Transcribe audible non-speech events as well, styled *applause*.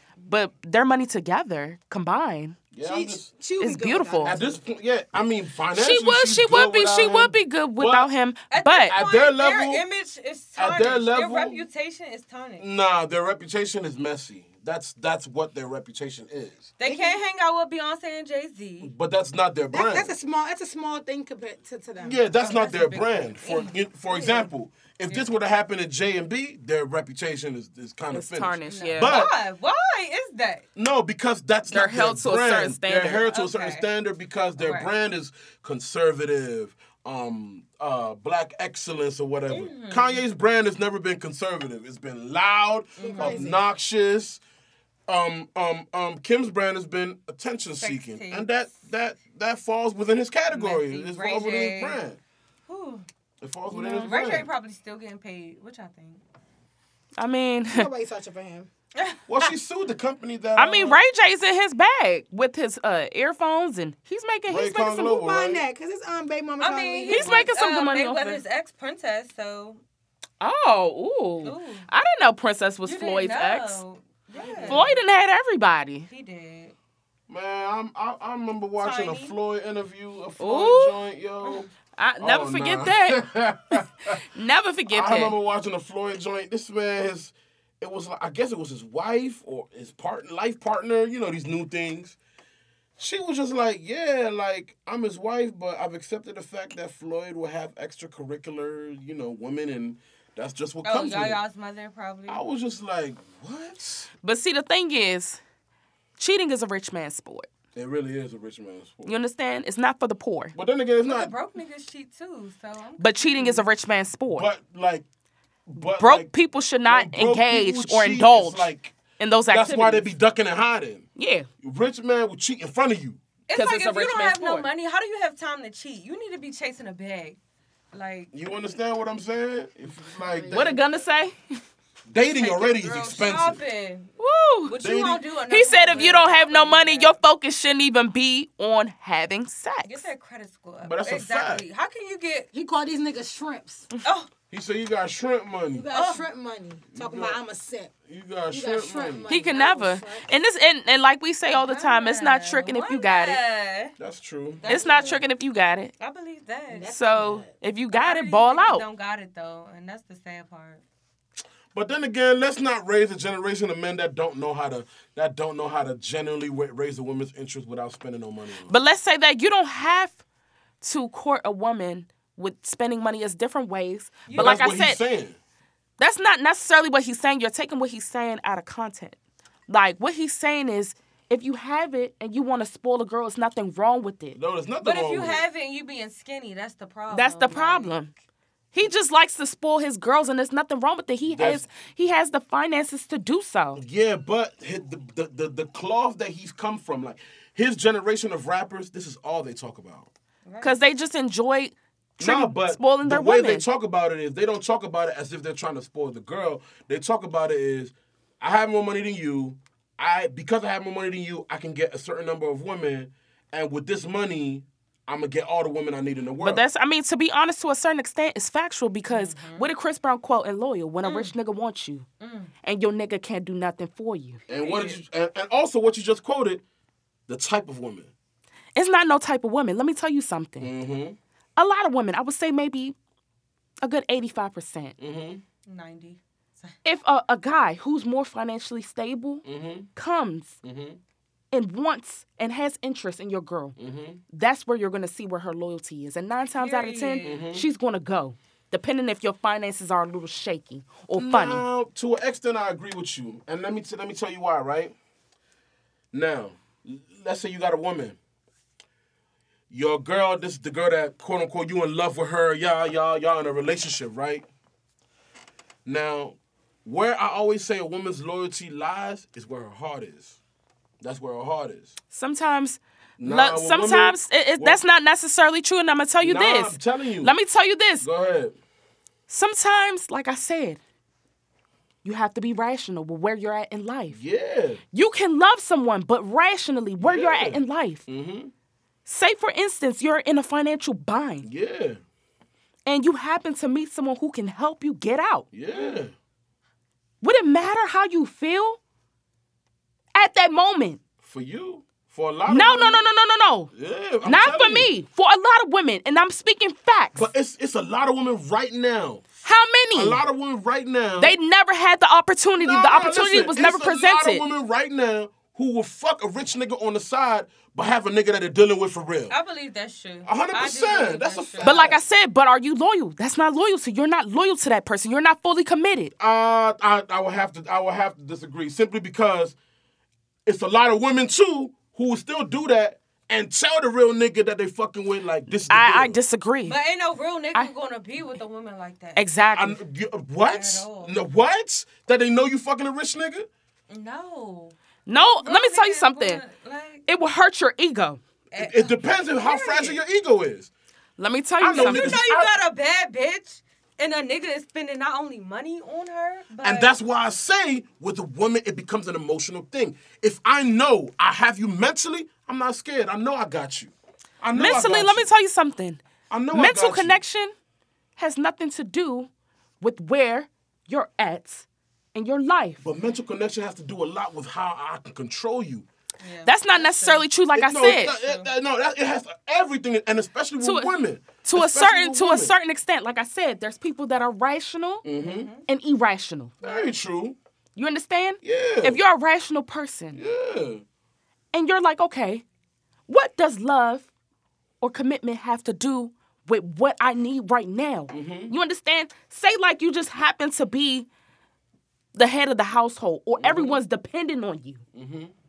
But their money together combined. Yeah, She, I'm just, she would be It's good beautiful. at without this point, yeah. I mean, financially, She would she's she good would be she without would him. be good without him. But At their level- their image is at tarnished. their Their, level- Mm. reputation is tarnished. Nah, their reputation is messy. That's that's what their reputation is. They can't hang out with Beyonce and Jay Z. But that's not their that. brand. That's, that's a small. That's a small thing compared to, to them. yeah, that's not that's a their big brand. For you- for example, if this would have happened to J and B, their reputation is, is kind of it's finished. tarnished, yeah. But Why? Why is that? No, because that's They're not held to their a certain brand. standard. They're held to a certain Okay. standard because their Right. brand is conservative, um, uh, black excellence or whatever. Mm. Kanye's brand has never been conservative. It's been loud, Mm. obnoxious. Um, um, um, Kim's brand has been attention seeking, Sexy. and that that that falls within his category. Messy, It's falls within his Ray J. brand. Whew. It falls within his Ray J brain. probably still getting paid. What y'all think? I mean, *laughs* Nobody searching for him. Well, she sued the company that. I mean, Uh-huh. uh, Ray J's in his bag with his uh, earphones, and he's making Ray he's making Kong some Global, Who *laughs* buying right? that? Cause it's um baby mama. I calling mean, me. He's making some good uh, money off it. Mayweather's ex princess, so oh ooh. Ooh. I didn't know Princess was you didn't Floyd's ex. know. Yeah. Floyd done had everybody. He did. Man, I'm, I, I remember watching Tiny. a Floyd interview, a Floyd Ooh. joint, yo. I never Oh, forget nah. *laughs* that. Never forget I that. remember watching a Floyd joint. This man his it was like I guess it was his wife or his part life partner, you know, these new things. She was just like, Yeah, like I'm his wife, but I've accepted the fact that Floyd will have extracurricular, you know, women and that's just what Oh, comes with it. Yaya's mother probably. I was just like, What? But see, the thing is, cheating is a rich man's sport. It really is a rich man's sport. You understand? It's not for the poor. But then again it's The not broke niggas cheat too, so I'm. But cheating is a rich man's sport. but like but broke like, people should not when broke engage people or cheat, it's indulge Like in those activities. that's why they be ducking and hiding. yeah. Rich man will cheat in front of you. It's 'Cause like it's if a rich you don't man's have sport. no money, how do you have time to cheat? You need to be chasing a bag. Like You understand what I'm saying? If it's like What a gun to say? *laughs* dating taking already is girls expensive. Shopping. Woo! What you gonna do? He another said if you girl? don't have no money, Yeah. your focus shouldn't even be on having Get sex. that credit score up. But that's a exactly. How can *laughs* you get? He called these niggas shrimps. You Oh, He said you got shrimp money. got shrimp money. Talking got- about I'm a simp. You got You shrimp, got shrimp money. money. He can That never. was shrimp. And this and, and like we say all the time, it's not tricking if you got it. That's true. It's not tricking if you got it. I believe that. So if you got How it, do ball you niggas out. Don't got it though, and that's the sad part. But then again, let's not raise a generation of men that don't know how to that don't know how to genuinely wa- raise a woman's interest without spending no money. On. But let's say that you don't have to court a woman with spending money as different ways. But like that's I what said, he's saying. that's not necessarily what he's saying. You're taking what he's saying out of content. Like what he's saying is if you have it and you want to spoil a girl, it's nothing wrong with it. No, there's nothing But wrong if you with have it and you being skinny, that's the problem. That's Oh, the Like, problem. He just likes to spoil his girls and there's nothing wrong with it. He That's- has he has the finances to do so. it. Yeah, but hi- the, the the the cloth that he's come from, like his generation of rappers, this is all they talk about. Cause they just enjoy treating, No, but spoiling the their way women. they talk about it is they don't talk about it as if they're trying to spoil the girl. They talk about it is I have more money than you. I because I have more money than you, I can get a certain number of women, and with this money, I'm gonna get all the women I need in the world. But that's, I mean, to be honest, to a certain extent, it's factual because Mm-hmm. what did Chris Brown quote in Loyal? When a Mm. rich nigga wants you and your nigga can't do nothing for you. and what did you, and, and also what you just quoted, the type of woman. It's not no type of woman. Let me tell you something. Mm-hmm, A lot of women, I would say maybe a good 85%. percent mm-hmm, Ninety. If a, a guy who's more financially stable Mm. mm-hmm, comes and wants and has interest in your girl, mm-hmm. that's where you're going to see where her loyalty is. And nine times out of 10, Mm-hmm. she's going to go. Depending if your finances are a little shaky or funny. Now, to an extent, I agree with you, and let me t- let me tell you why. Right now, l- let's say you got a woman. Your girl, this is the girl that quote unquote you in love with her. Y'all, y'all, y'all in a relationship, right? Now, where I always say a woman's loyalty lies is where her heart is. That's where her heart is. Sometimes, Nah, lo- well, sometimes women- it, it, well- that's not necessarily true. And I'm gonna tell you Nah, this. I'm telling you. Let me tell you this. Go ahead. Sometimes, like I said, you have to be rational with where you're at in life. Yeah. You can love someone, but rationally, where you're at Yeah. Mm-hmm. in life. Say, for instance, you're in a financial bind Yeah. and you happen to meet someone who can help you get out. Yeah. Would it matter how you feel at that moment? For you. For a lot of No, no, women- no, no, no, no, no. Yeah. I'm Not for telling you. me, for a lot of women, and I'm speaking facts. But it's it's a lot of women right now. How many? A lot of women right now. They never had the opportunity. Nah, the nah, opportunity listen, was never it's presented. A lot of women right now who will fuck a rich nigga on the side, but have a nigga that they're dealing with for real. I believe that's true. A hundred I do percent. believe That's a true. fact. but like I said, but are you loyal? That's not loyalty. You're not loyal to that person. You're not fully committed. Uh, I I will have to I will have to disagree simply because it's a lot of women too who will still do that and tell the real nigga that they fucking with like this. Is the I, I deal. disagree. But ain't no real nigga gonna be with a woman like that. exactly. I- you- uh, what? At all. No, what? That they know you fucking a rich nigga? no. no, let me Real tell you niggas something. wanna, like, Eh, It will hurt your ego. uh, It, it depends on how fragile your ego is. Let me tell you I know something. You know niggas- you I- got a bad bitch, and a nigga is spending not only money on her, but And that's why I say with a woman, it becomes an emotional thing. If I know I have you mentally, I'm not scared. I know I got you. I know I Mentally, got let me you. tell you something. I know I Mental got you. connection has nothing to do with where you're at in your life. But mental connection has to do a lot with how I can control you. That's not necessarily true, like I no, said. it's not- it- no, that, it has to, everything, and especially with To a- women. to a Especially certain with to a women. certain extent, like I said, there's people that are rational Mm-hmm. and irrational. Very true. You understand? Yeah. If you're a rational person Yeah. and you're like, okay, what does love or commitment have to do with what I need right now? Mm-hmm. You understand? Say like you just happen to be the head of the household Mm-hmm. or everyone's dependent on you.